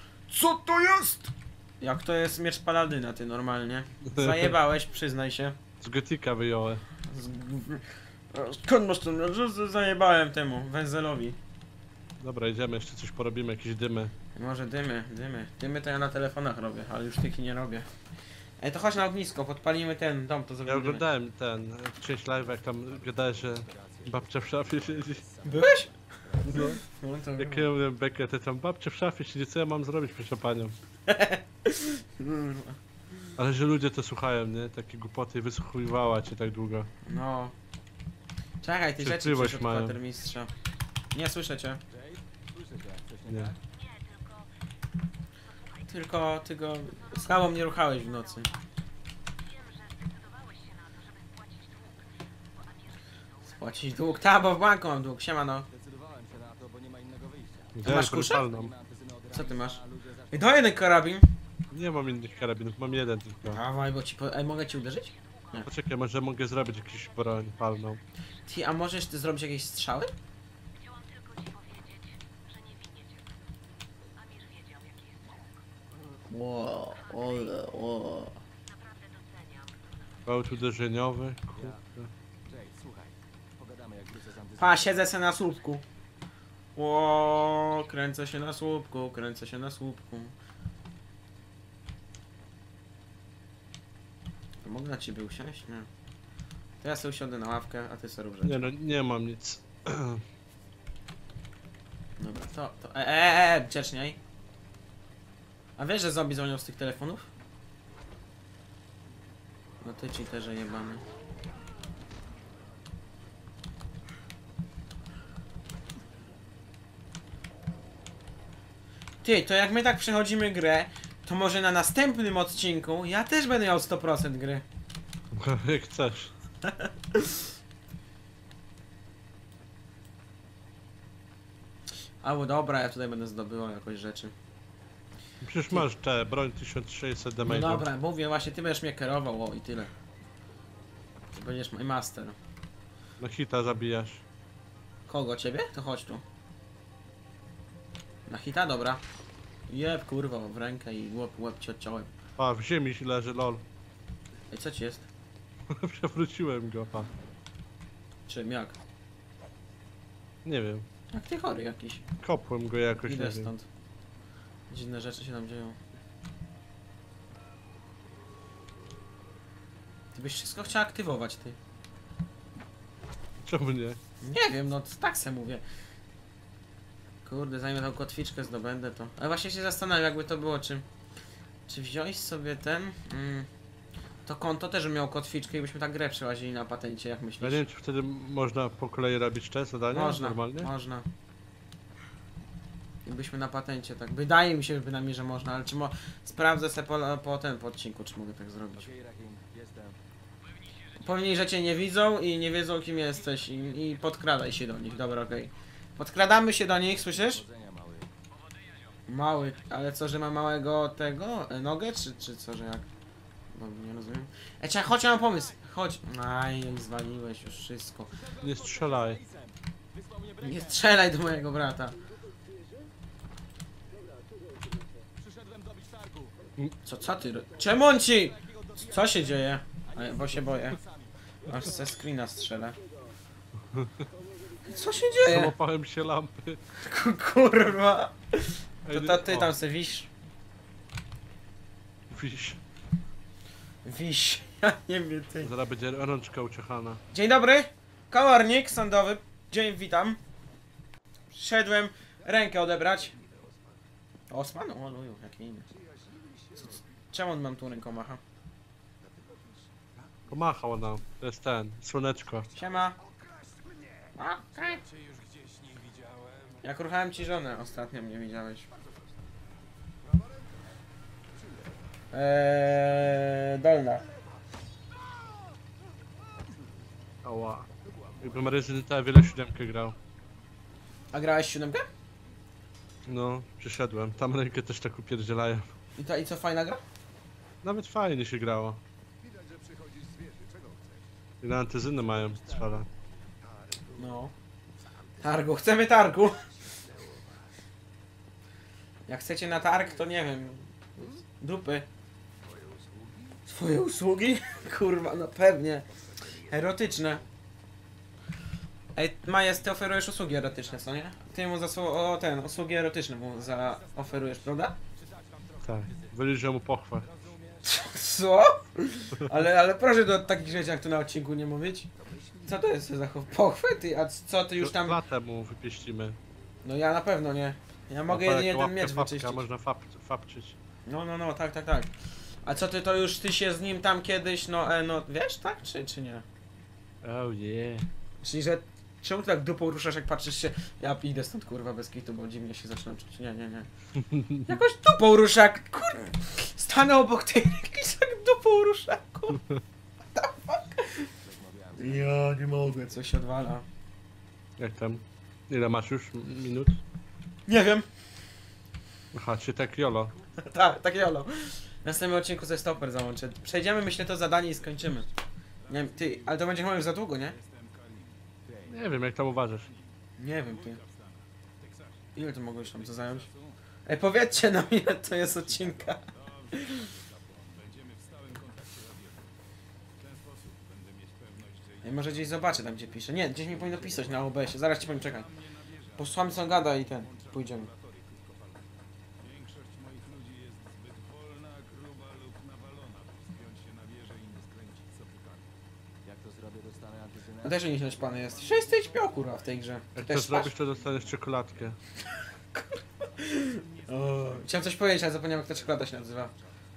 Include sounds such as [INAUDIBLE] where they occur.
Co to jest? Jak to jest miecz paladyna, ty normalnie? Zajebałeś, przyznaj się. [LAUGHS] Z gotika wyjąłem. Z... Skąd masz ten miecz? Zajebałem temu, węzelowi. Dobra, idziemy, jeszcze coś porobimy, jakieś dymy. Może dymy, dymy. Dymy to ja na telefonach robię, ale już tyki nie robię. Ej, to chodź na ognisko, podpalimy ten dom, to Ja oglądałem ten, część live, jak tam gadałeś, że babcia w szafie siedzi. Byłeś? No. no to Jak ja mówię bekę, to tam babcia w szafie siedzi, co ja mam zrobić, proszę panią? Ale że ludzie to słuchają, nie? Takie głupoty wysłuchiwała cię tak długo. No. Czekaj, ty rzeczy Cierpliwość przyszedł mają. kwatermistrza. Nie słyszę cię. Nie, Nie. Tylko ty go słabo mnie ruchałeś w nocy. Wiem, że zdecydowałeś się na to, żeby spłacić dług. Ta, bo w banku mam dług. Siema no. Zdecydowałem się na to, bo nie ma innego wyjścia. Gdzie masz kuszę? brutalną? Nie Co ty masz? Ej, daj jeden karabin. Nie mam innych karabinów, mam jeden tylko. Dawaj, bo ci po... Ej, mogę ci uderzyć? Poczekaj, może mogę zrobić jakiś broń palną. Ty, a możesz ty zrobić jakieś strzały? Chciałam tylko ci powiedzieć, że nie winię cię. Amir wiedział, jaki jest Ło, ole, doceniam. Gwałt uderzeniowy, kurde. Jade, słuchaj. Pogadamy jak wrócę z antyzyną. Pa, siedzę se na słupku. Ło, kręcę się na słupku, kręcę się na słupku. To mogę na ciebie usiąść? Nie. To ja sobie usiądę na ławkę, a ty sobie rzeczy. Nie no, nie mam nic. [CLEARS THROAT] Dobra, to, to, e, e, e, grzeczniej. A wiesz, że zombie dzwonią z tych telefonów? No ty cheaterze jebany. Ty, to jak my tak przechodzimy grę, to może na następnym odcinku ja też będę miał 100% gry. [LAUGHS] Jak chcesz. [LAUGHS] Albo dobra, ja tutaj będę zdobywał jakoś rzeczy. Przecież masz te, broń 1600 No damage. dobra, mówię właśnie, ty będziesz mnie kierował, o i tyle. Ty będziesz mój master. Na hita zabijasz. Kogo, ciebie? To chodź tu. Na hita? Dobra. Jeb, kurwa, w rękę i łeb, łeb ci odciąłem. A, w ziemi leży, lol. Ej, co ci jest? [LAUGHS] Przewróciłem go, a. Czym, jak? Nie wiem. Jak ty chory jakiś. Kopłem go jakoś, nie Idę wiem. Dziwne rzeczy się tam dzieją. Ty byś wszystko chciał aktywować, ty. Czemu nie? Nie wiem, no tak se mówię. Kurde, zanim tą kotwiczkę zdobędę to. Ale właśnie się zastanawiam, jakby to było, czy. Czy wziąć sobie ten. Mm, to konto też miał kotwiczkę i byśmy tak grę przełazili na patencie, jak Ja myślisz? nie wiem, czy wtedy można po kolei robić te zadania? Można, Normalnie? można. I byśmy na patencie, tak. Wydaje mi się bynajmniej, że można, ale czy mo... sprawdzę sobie po, po po odcinku, czy mogę tak zrobić. Powinni, że cię nie widzą i nie wiedzą kim jesteś i, i podkradaj się do nich, dobra, okej. Podkradamy się do nich, słyszysz? Mały. Ale co, że ma małego tego, e, nogę, czy, czy co, że jak? No, nie rozumiem. E, czekaj, chodź, ja mam pomysł, chodź. Aj, zwaliłeś już wszystko. Nie strzelaj. Nie strzelaj do mojego brata. Przyszedłem dobić targu. Co, co ty, czemu on ci? Co się dzieje? Bo się boję. Aż ze screena strzelę. Co się dzieje? Załapałem się lampy. Kurwa. To, to ty tam se wisz. Wiś. Wiś. [LAUGHS] Ja nie wiem, ty. Zaraz będzie rączka uciechana. Dzień dobry, komornik sądowy. Dzień, witam. Przyszedłem rękę odebrać. Osman? O, luju, jakie imię. Czemu on mam tu ręką macha? Pomachał nam. To jest ten, słoneczko. Siema. Okej. Jak ruchałem ci żonę, ostatnio mnie widziałeś. Eee, dolna. Ała. Jakbym Resident Evil 7 grał. A grałeś siódemkę? No, przyszedłem. Tam rękę też tak upierdzielają. I, to, I co, fajna gra? Nawet fajnie się grało. I na antyzynę mają cwala. No. Targu, chcemy targu. Jak chcecie na targ, to nie wiem. Dupy. Swoje usługi? [LAUGHS] Kurwa, no pewnie. Erotyczne. Ej, Majes, ty oferujesz usługi erotyczne, co nie? Ty mu za sło- o ten, usługi erotyczne mu zaoferujesz, prawda? Tak. Wyliżę mu pochwę. Co? Ale, ale proszę do takich rzeczy jak tu na odcinku nie mówić. Co to jest za pochwyty? A co ty już tam... Latę mu wypieścimy. No ja na pewno nie. Ja mogę No, jedynie ten łapkę miecz wyczyścić. Można fap, fapczyć. No, no, no, tak, tak, tak. A co ty to już, ty się z nim tam kiedyś, no, e, no, wiesz, tak, czy, czy nie? Oh yeah. Czyli, że, czemu ty tak dupą ruszasz, jak patrzysz się, ja idę stąd, kurwa, bez kitu, bo dziwnie się zaczynam czuć, nie, nie, nie. [LAUGHS] Jakoś dupą rusza, jak, kurwa, stanę obok tej jakiś tak dupą rusza, kurwa. What the fuck? Ja nie mogę, coś się odwala. Jak tam? Ile masz już minut? Nie wiem. Aha, czy tak jolo. [LAUGHS] tak, tak jolo. W następnym odcinku ze stoper załączę. Przejdziemy, myślę, to zadanie i skończymy. Nie wiem, ty, ale to będzie chyba już za długo, nie? Nie wiem, jak tam uważasz. Nie wiem, ty. Ile to mogło już tam to zająć? Ej, powiedzcie nam, ile to jest odcinka. Ej, może gdzieś zobaczę tam, gdzie pisze. Nie, gdzieś mi powinno pisać na OBS-ie. Zaraz ci powiem, czekaj. Posłuchamy co on gada i ten, pójdziemy. Większość moich ludzi jest zbyt wolna, gruba lub nawalona, by wspiąć się na wieżę i nie skręcić sopukami. Jak to zrobię, dostanę antyzynę? No też nie śpiony jest. Wszyscy śpią, kurwa, w tej grze. Jak to też zrobisz, to dostaniesz czekoladkę. [LAUGHS] O, Chciałem coś powiedzieć, ale zapomniałem, jak ta czekolada się nazywa.